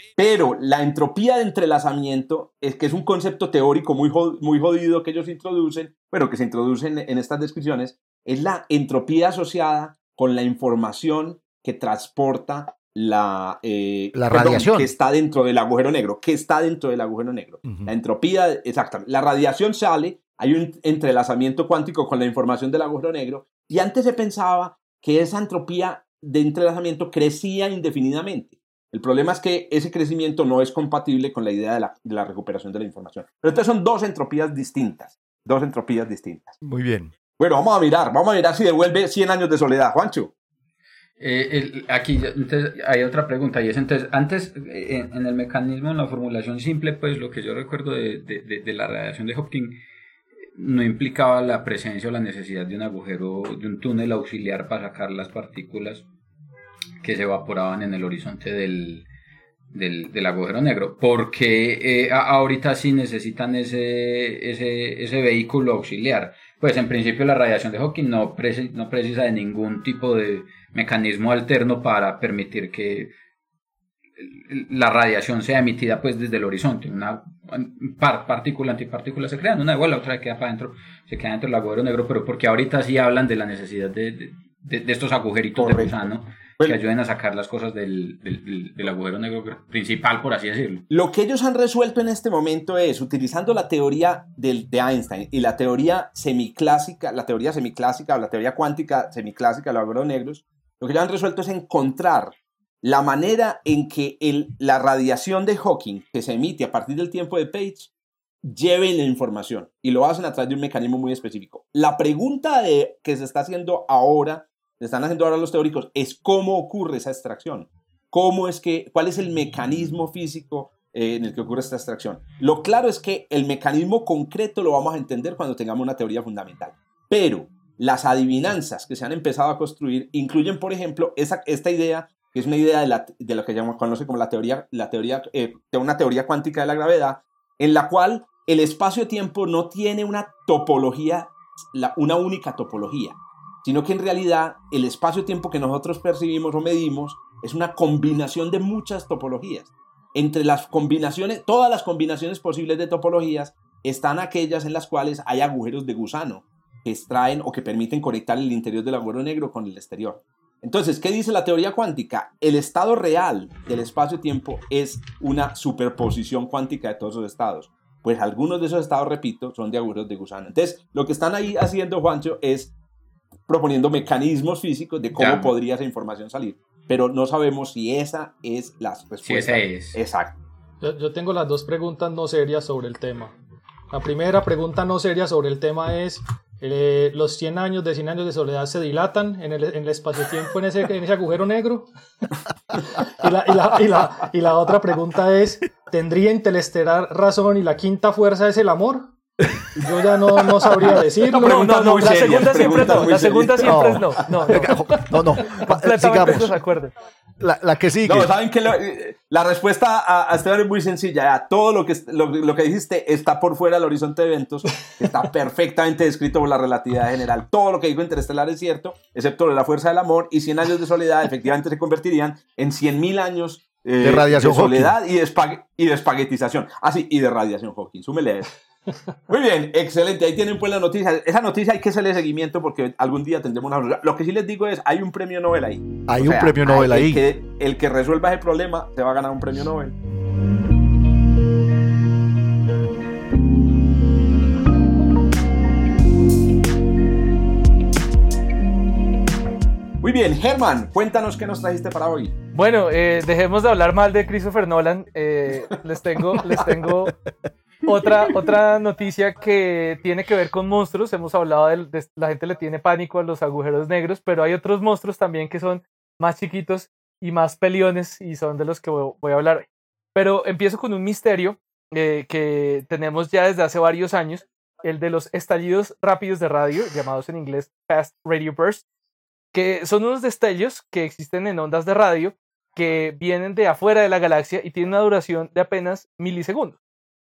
Pero la entropía de entrelazamiento es que es un concepto teórico muy, muy jodido que ellos introducen, bueno, que se introducen en estas descripciones, es la entropía asociada con la información que transporta la, eh, la radiación que está dentro del agujero negro, que está dentro del agujero negro. La entropía, exactamente. La radiación sale, hay un entrelazamiento cuántico con la información del agujero negro, y antes se pensaba que esa entropía de entrelazamiento crecía indefinidamente. El problema es que ese crecimiento no es compatible con la idea de la, de la recuperación de la información. Pero entonces son dos entropías distintas, dos entropías distintas. Muy bien. Bueno, vamos a mirar, vamos a mirar si devuelve 100 años de soledad, Juancho. Eh, aquí entonces, hay otra pregunta y es entonces, antes eh, en, el mecanismo, en la formulación simple, pues lo que yo recuerdo de, de, la radiación de Hopkins no implicaba la presencia o la necesidad de un agujero, de un túnel auxiliar para sacar las partículas que se evaporaban en el horizonte del, del, agujero negro, porque eh, ahorita sí necesitan ese, ese, ese vehículo auxiliar. Pues en principio la radiación de Hawking no, no precisa de ningún tipo de mecanismo alterno para permitir que la radiación sea emitida pues desde el horizonte. Una par, partícula, antipartícula se crean, una igual, la otra queda para adentro, se queda dentro del agujero negro, pero porque ahorita sí hablan de la necesidad de, de, estos agujeritos de gusano que ayuden a sacar las cosas del, del, agujero negro principal, por así decirlo. Lo que ellos han resuelto en este momento es, utilizando la teoría de Einstein y la teoría semiclásica, la teoría semiclásica o la teoría cuántica semiclásica de los agujeros negros, lo que ellos han resuelto es encontrar la manera en que el, la radiación de Hawking que se emite a partir del tiempo de Page lleve la información y lo hacen a través de un mecanismo muy específico. La pregunta de, que se está haciendo ahora están haciendo ahora los teóricos es cómo ocurre esa extracción. ¿Cómo es que, cuál es el mecanismo físico eh, en el que ocurre esta extracción? Lo claro es que el mecanismo concreto lo vamos a entender cuando tengamos una teoría fundamental. Pero las adivinanzas que se han empezado a construir incluyen, por ejemplo, esa, esta idea, que es una idea de, la, de lo que llamamos, conoce como la teoría, la teoría eh, de una teoría cuántica de la gravedad, en la cual el espacio-tiempo no tiene una topología, una única topología sino que en realidad el espacio-tiempo que nosotros percibimos o medimos es una combinación de muchas topologías. Entre las combinaciones, todas las combinaciones posibles de topologías están aquellas en las cuales hay agujeros de gusano que extraen o que permiten conectar el interior del agujero negro con el exterior. Entonces, ¿qué dice la teoría cuántica? El estado real del espacio-tiempo es una superposición cuántica de todos esos estados. Pues algunos de esos estados, repito, son de agujeros de gusano. Entonces, lo que están ahí haciendo, Juancho, es proponiendo mecanismos físicos de cómo podría esa información salir. Pero no sabemos si esa es la respuesta. Si esa es. Exacto. Yo, tengo las dos preguntas no serias sobre el tema. La primera pregunta no seria sobre el tema es, eh, ¿los 100 años de 100 años de soledad se dilatan en el, en el espacio-tiempo en ese, en ese agujero negro? y, la, y, la, y, la, y la otra pregunta es, ¿tendría Interestelar razón y la quinta fuerza es el amor? Yo ya no, no sabría decirlo. No, no, no, la segunda siempre no. La segunda siempre es no. No, no, no. Sigamos. La, la, que sigue. No, saben que la respuesta a, a, Esteban es muy sencilla. A todo lo que, lo, lo, que dijiste está por fuera del horizonte de eventos. Está perfectamente descrito por la relatividad general. Todo lo que dijo Interestelar es cierto, excepto la fuerza del amor y 100 años de soledad efectivamente se convertirían en 100.000 años eh, de radiación de soledad y de, y de espaguetización. Ah, sí, y de radiación Hawking. Súmele eso. Muy bien, excelente. Ahí tienen pues la noticia. Esa noticia hay que hacerle seguimiento porque algún día tendremos una. Lo que sí les digo es: hay un premio Nobel ahí. Hay un premio Nobel ahí. El que, el que resuelva ese problema se va a ganar un premio Nobel. Muy bien, Germán, cuéntanos qué nos trajiste para hoy. Bueno, eh, dejemos de hablar mal de Christopher Nolan. Eh, les tengo, les tengo otra, otra noticia que tiene que ver con monstruos. Hemos hablado de, la gente le tiene pánico a los agujeros negros, pero hay otros monstruos también que son más chiquitos y más peliones y son de los que voy, a hablar hoy. Pero empiezo con un misterio eh, que tenemos ya desde hace varios años, el de los estallidos rápidos de radio, llamados en inglés Fast Radio Burst, que son unos destellos que existen en ondas de radio que vienen de afuera de la galaxia y tienen una duración de apenas milisegundos.